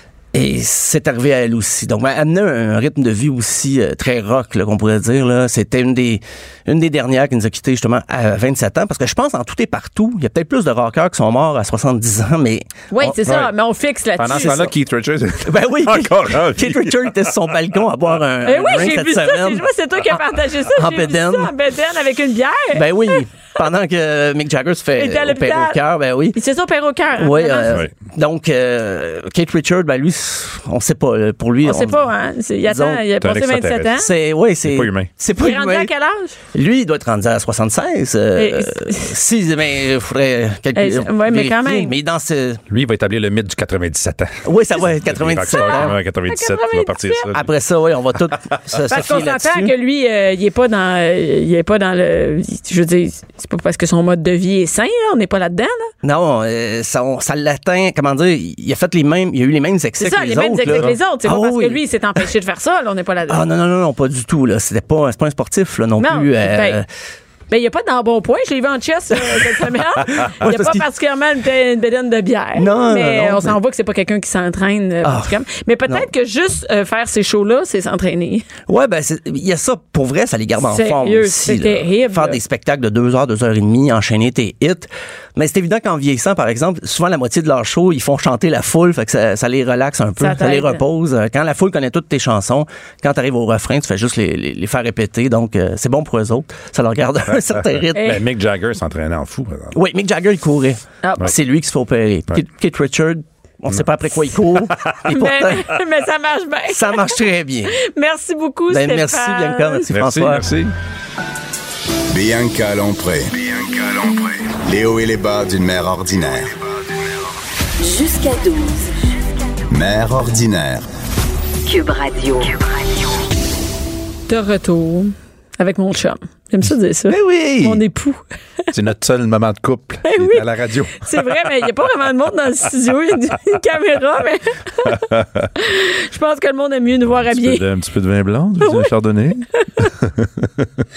Et c'est arrivé à elle aussi. Donc, elle amenait un rythme de vie aussi euh, très rock, là, qu'on pourrait dire. Là. C'était une des, une des dernières qui nous a quittés, justement, à 27 ans. Parce que je pense, en tout et partout, il y a peut-être plus de rockers qui sont morts à 70 ans, mais... Oui, on- c'est ça, ouais. mais on fixe Pendant là-dessus. ce temps-là, ça. Keith Richards. Ben oui, Encore en vie. Kate Richard était sur son balcon à boire un, Eh un oui, drink j'ai cette vu ça. semaine. Ah, C'est moi, c'est toi qui as partagé ça. en j'ai vu ça bedaine. en bedaine avec une bière. Ben oui, pendant que Mick Jagger se fait Il était à opérer l'hôpital. au cœur, ben oui. Il s'est opéré au cœur. hein, Oui, finalement. euh, Oui. donc euh, Kate Richard, ben lui, c- on sait pas. euh, Pour lui, on sait pas, hein. C'est- Il, attend, disons, il a c'est un passé 27 ans. C'est ouais, c'est pas humain. C'est Il pas est rendu humain. à quel âge? Lui, il doit être rendu à 76. euh, Et- si, mais il faudrait Eh, calculer. c'est- ouais, mais quand vérifier, même. Mais dans ce, Lui, il va établir le mythe du 97 ans. oui, ça va être Vaxxer, 97 ans. ouais, 97, il va partir ça. Après ça, oui, on va tout se, se Parce fier qu'on s'entend là-dessus. que lui, euh, il est pas dans, euh, il est pas dans le, je veux dire, c'est pas parce que son mode de vie est sain, là, on n'est pas là-dedans. Là. Non, euh, ça, on- ça l'atteint. Comment dire Il a fait les mêmes. Il a eu les mêmes excès C'est ça, que les les, mêmes autres. excès là. que les autres. C'est Ah pas parce oui. que lui, il s'est empêché de faire ça, là, on n'est pas là-dedans. Ah non, non, non, non, pas du tout. Là. C'était pas, c'est pas un sportif là, non, Non, plus. euh, ben, Ben, il n'y a pas dans bon point. Je l'ai vu en chess euh, cette semaine. Il n'y a parce pas qu'il- particulièrement une, be- une bédaine de bière. Non, mais non, non, on s'en mais- voit que c'est pas quelqu'un qui s'entraîne euh, Ah, particulièrement. Mais peut-être que juste euh, faire ces shows-là, c'est s'entraîner. Ouais, ben, c'est- il y a ça. Pour vrai, ça les garde en Sérieux, forme aussi. c'est là. terrible. Faire des spectacles de 2 heures, 2 heures et demie, enchaîner tes hits. Mais c'est évident qu'en vieillissant, par exemple, souvent la moitié de leur show, ils font chanter la foule, fait que ça, ça les relaxe un peu, Ça ça, les t'aide. repose. Euh, Quand la foule connaît toutes tes chansons, quand t'arrives au refrain, tu fais juste les, les- les faire répéter. Donc, euh, c'est bon pour eux autres. Ça leur garde un certain rythme. Ben, Mick Jagger s'entraînait en fou, par exemple. Oui, Mick Jagger, il courait. Eh. Ah. Ouais. C'est lui qui se fait opérer. Kate- Kate Richard, on ne sait pas après quoi il court. et Mais, pourtant, mais ça marche bien. ça marche très bien. Merci beaucoup, Ben, Stéphane. merci, Bianca. Merci, Merci, François. merci. Bianca Lompré. Les hauts et les bas d'une mère ordinaire. Jusqu'à 12. Mère ordinaire. Cube Radio. De retour avec mon chum. J'aime ça dire ça. Ben oui! Mon époux. C'est notre seul moment de couple. Il est Ben oui. à la radio. C'est vrai, mais il n'y a pas vraiment de monde dans le studio. Il y a une- une caméra, mais je pense que le monde aime mieux nous voir Un petit, habillés. peu de, un petit peu de vin blanc, du vin chardonnay.